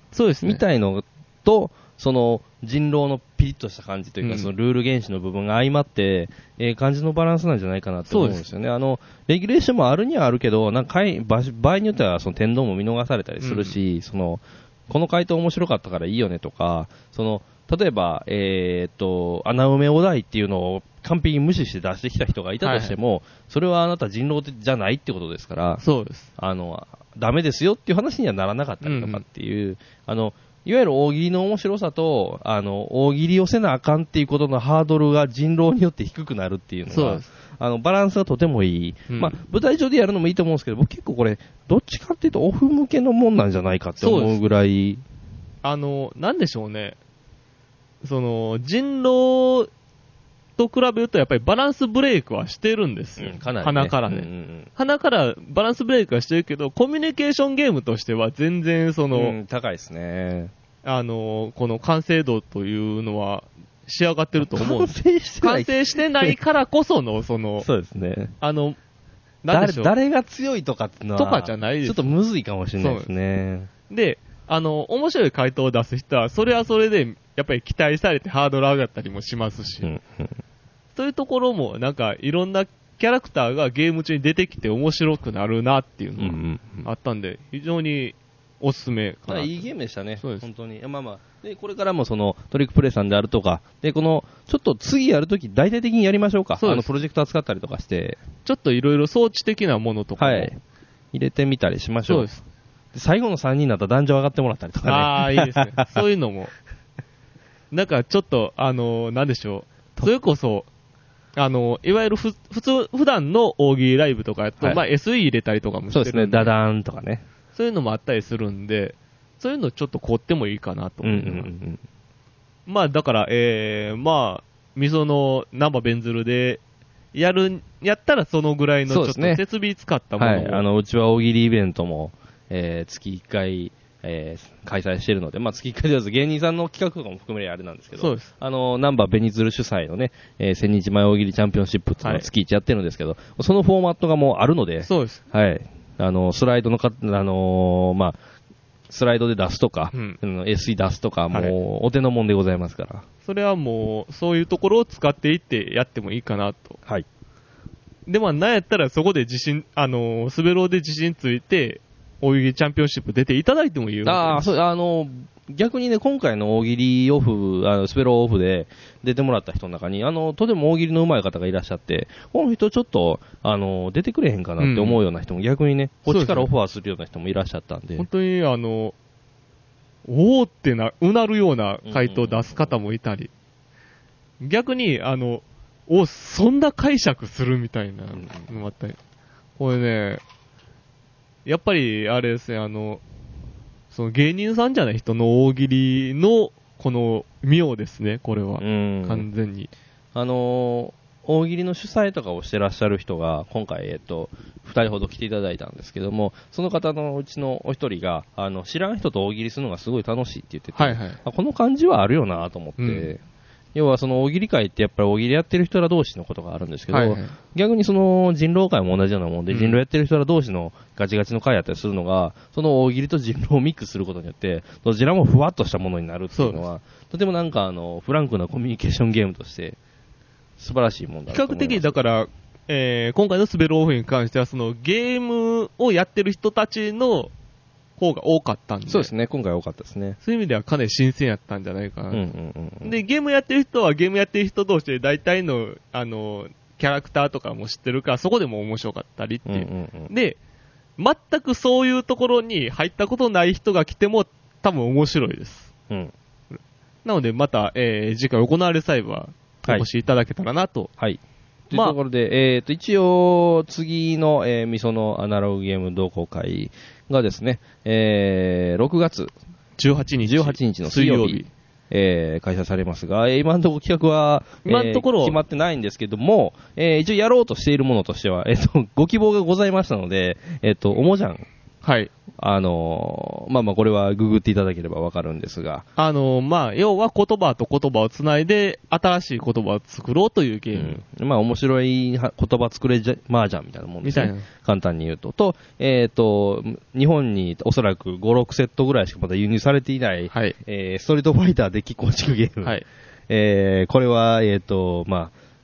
そうですね。みたいのと、その人狼のピリッとした感じというか、うんそのルール原始の部分が相まって、ええ感じのバランスなんじゃないかなと思うんですよね。あの、レギュレーションもあるにはあるけど、なんか場場合によってはその天道も見逃されたりするし、その、この回答面白かったからいいよねとか、その、例えば、えーっと、穴埋めお題っていうのを完璧に無視して出してきた人がいたとしても、それはあなた人狼じゃないってことですから、そうです。あの、ダメですよっていう話にはならなかったりとかっていう、あの、いわゆる大喜利の面白さと、あの、大喜利をせなあかんっていうことのハードルが人狼によって低くなるっていうのが。あの、バランスがとてもいい。うんまあ、舞台上でやるのもいいと思うんですけど、僕結構これ、どっちかっていうとオフ向けのもんなんじゃないかって思うぐらい、あの、なんでしょうね。その、人狼と比べるとやっぱりバランスブレイクはしてるんですよ。うんかなり、ね。鼻からね。うんうん鼻からバランスブレイクはしてるけど、コミュニケーションゲームとしては全然その、うんうん高いですね。あの、この完成度というのは仕上がってると思うん完です。成してない完成してないからこその、その、そうですね。あの、なんで誰しょう。誰が強いとかってのは、とかじゃないですちょっとむずいかもしれないですね。で、あの、面白い回答を出す人は、それはそれで、やっぱり期待されてハードル上がったりもしますし、うんうんそういうところも、なんか、いろんなキャラクターがゲーム中に出てきて面白くなるなっていうのんがあったんで、非常におすすめかな。まあいいゲームでしたね、そうです本当に。まあまあ、で、これからもそのトリックプレイさんであるとか、で、この、ちょっと次やるとき大体的にやりましょうか。あの、プロジェクター使ったりとかして、ちょっといろいろ装置的なものとかも、はい。入れてみたりしましょう。そうです。で最後の3人になったら男女上がってもらったりとかね。ああ、いいですね。そういうのも。なんかちょっと、あのなんでしょう。それこそ、あのいわゆるふ普通、普段の大喜利ライブとかやと、はいまあ SE 入れたりとかもしてるんそうですね、ダダーンとかね。そういうのもあったりするんで、そういうのちょっと凝ってもいいかなとうんうん。うんまあだから、えー、まあ、溝のナンバベンズルで、やる、やったらそのぐらいのちょっとそうですね設備使ったうん。ものを、はい。あの、うちは大喜利イベントも、えー、月1回、えー、開催してるので、まあ、月1回ではず芸人さんの企画とかも含めあれなんですけど、そうです。あの、ナンバーベニズル主催のね、えー、千日前大喜利チャンピオンシップっていうのを月1やってるんですけど、そのフォーマットがもうあるので、そうです。はい。あの、スライドのか、あのーまあ、スライドで出すとか、うんうん SE 出すとか、はいもう、お手のもんでございますから。それはもう、そういうところを使っていってやってもいいかなと。はい。で、まあ、なんやったらそこで自信、あのー、スベローで自信ついて、大喜利チャンピオンシップ出ていただいてもいいよ。ああ、そう、あの、逆にね、今回の大喜利オフ、あのスペロオフで出てもらった人の中に、あの、とても大喜利の上手い方がいらっしゃって、この人ちょっと、あの、出てくれへんかなって思うような人も逆にね、こっちからオファーするような人もいらっしゃったんで。本当に、あの、おーってな、うなるような回答を出す方もいたり、逆に、あの、お、そんな解釈するみたいなのもあったり。これね、やっぱり、あれですね、あの、その芸人さんじゃない人の大喜利の、この、妙ですね、これはう。ん。完全に。あのー大喜利の主催とかをしてらっしゃる人が、今回、えっと、二人ほど来ていただいたんですけども、その方のうちのお一人が、あの、知らん人と大喜利するのがすごい楽しいって言ってて、はいはい。あこの感じはあるよなと思って、うん要はその大喜利会ってやっぱり大喜利やってる人ら同士のことがあるんですけど、はいはい。逆にその人狼会も同じようなもんで、うん。人狼やってる人ら同士のガチガチの会やったりするのが、その大喜利と人狼をミックスすることによって、どちらもふわっとしたものになるっていうのは、とてもなんかあの、フランクなコミュニケーションゲームとして、素晴らしいもんだ比較。的、だから、えー今回のスベルオフに関しては、そのゲームをやってる人たちの方が多かったんで、そうですね、今回多かったですね。そういう意味ではかなり新鮮やったんじゃないかな。うんうんうんうん。で、ゲームやってる人はゲームやってる人同士で大体の、あの、キャラクターとかも知ってるから、そこでも面白かったりってうんういう。んうん、で、全くそういうところに入ったことない人が来ても多分面白いです。うん。なので、また、えー次回行われる際は、おはい越しいただけたらなと。はい。というまあところで、えっ、と、一応、次の、えー、みそのアナログゲーム同好会がですね、えー、6月18日。18日の水曜日。えー開催されますが、えー今のところ企画は、今のところえー決まってないんですけども、えー一応やろうとしているものとしては、えっ、と、ご希望がございましたので、えっ、と、おもじゃん、はい。あのーまあまあこれはググっていただければわかるんですが、あの、まあ、要は言葉と言葉をつないで、新しい言葉を作ろうというゲーム。うんまあ面白いは言葉作れじゃ、麻雀みたいなもんですね。みたいな簡単に言うと。と、えっ、と、日本におそらく5、6セットぐらいしかまだ輸入されていない、はい。えーストリートファイターデッキ構築ゲーム。はい。えーこれは、えっ、と、まあ、